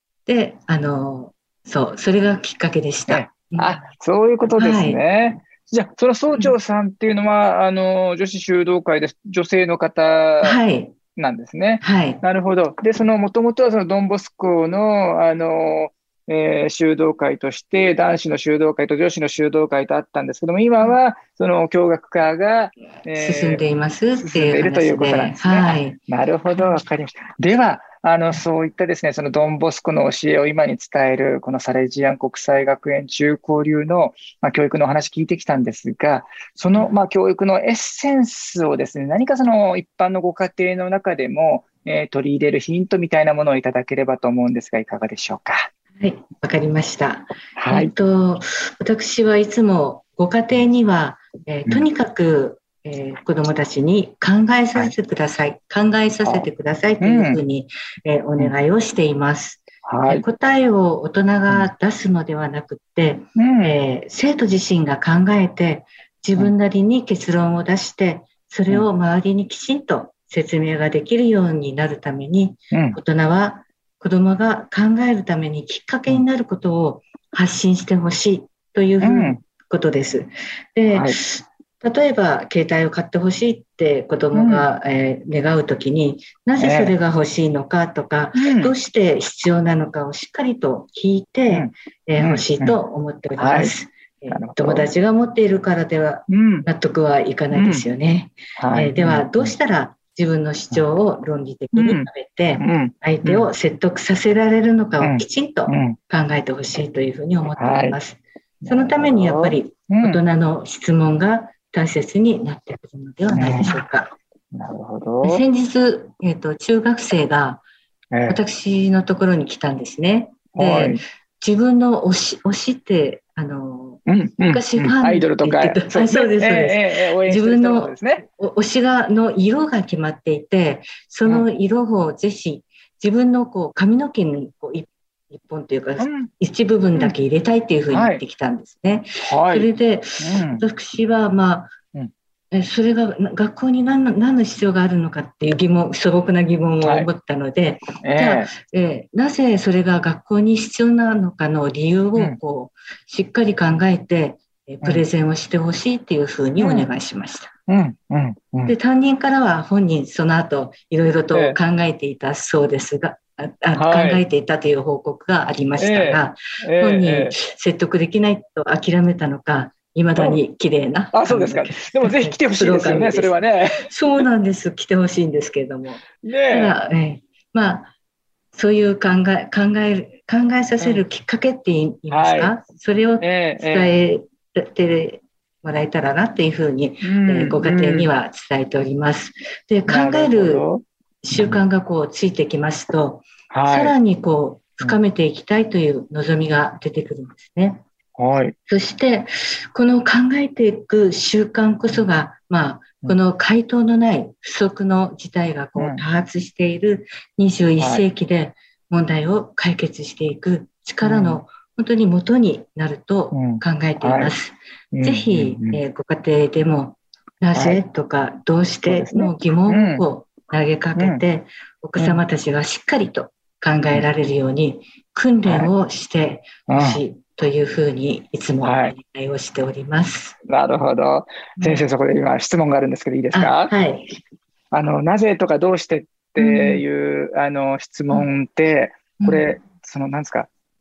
で、あの、そう、それがきっかけでした。あ、そういうことですね。はいじゃあ、その総長さんっていうのは、うん、あの、女子修道会で女性の方なんですね。はい。なるほど。で、その、もともとはそのドンボスコの、あの、えー、修道会として、男子の修道会と女子の修道会とあったんですけども、今は、その共学化が、えー、進んでいますっているということなんですね。はい。なるほど、わかりました。では、あの、そういったですね、そのドンボスコの教えを今に伝える、このサレジアン国際学園中高流の、まあ、教育のお話聞いてきたんですが、その、まあ、教育のエッセンスをですね、何かその一般のご家庭の中でも、えー、取り入れるヒントみたいなものをいただければと思うんですが、いかがでしょうか？はい、わかりました。はい、えっと、私はいつもご家庭には、えー、とにかく、えー、子どもたちに考えさせてください、はい、考えさせてくださいというふうに、うん、えー、お願いをしています。はい、答えを大人が出すのではなくて、うん、えー、生徒自身が考えて自分なりに結論を出してそれを周りにきちんと説明ができるようになるために、うん、大人は子供が考えるためにきっかけになることを発信してほしいというふうなことです。で、はい。例えば、携帯を買ってほしいって子供が、うん、えー、願うときになぜそれが欲しいのかとか、えー、どうして必要なのかをしっかりと聞いて、うん、えー、欲しいと思っております。はい、友達が持っているからでは納得はいかないですよね。はい、えー、では、どうしたら自分の主張を論理的に述べて、相手を説得させられるのかをきちんと考えてほしいというふうに思っております。そのためにやっぱり大人の質問が大切になってくるのではないでしょうか。なるほど。先日、えっ、ー、と、中学生が私のところに来たんですね。えー、で、自分の推し、推しって、あの、うんうん、昔ファンアイドルとか、そうです、そうです。えー、自分の推しがの色が決まっていて、その色をぜひ自分のこう髪の毛にこう一本というか、うん、一部分だけ入れたいっていうふうに言ってきたんですね。はい、それで、うん、私はまあ、うん、それが学校に何の何の必要があるのかっていう疑問、素朴な疑問を思ったので、はい、じゃあ、えー、なぜそれが学校に必要なのかの理由をこう、しっかり考えて、プレゼンをしてほしいっていうふうにお願いしました。うんうんうん、で担任からは本人その後いろいろと考えていたそうですが、あはい、考えていたという報告がありましたが、えー、本人説得できないと諦めたのか、いまだに綺麗な。あ、そうですか。でもぜひ来てほしいですよね、それはね。そうなんです。来てほしいんですけれども。ねただ、えまあ、そういう考え、考え、考えさせるきっかけって言いますか、はい、それを伝えてもらえたらなっていうふうに、えー、ご家庭には伝えております。で、考える習慣がこうついてきますと、はい、さらにこう深めていきたいという望みが出てくるんですね。はい。そして、この考えていく習慣こそが、まあ、この回答のない不足の事態がこう多発している21世紀で問題を解決していく力の本当に元になると考えています。ぜひ、えー、ご家庭でも、なぜとか、どうしての疑問を投げかけて、お子様たちがしっかりと考えられるように訓練をしてほしいというふうにいつもお願いをしております。なるほど。先生、そこで今質問があるんですけどいいですか？はい。あの、なぜとかどうしてっていう、うん、あの質問って、これ、うん、そのなんですか、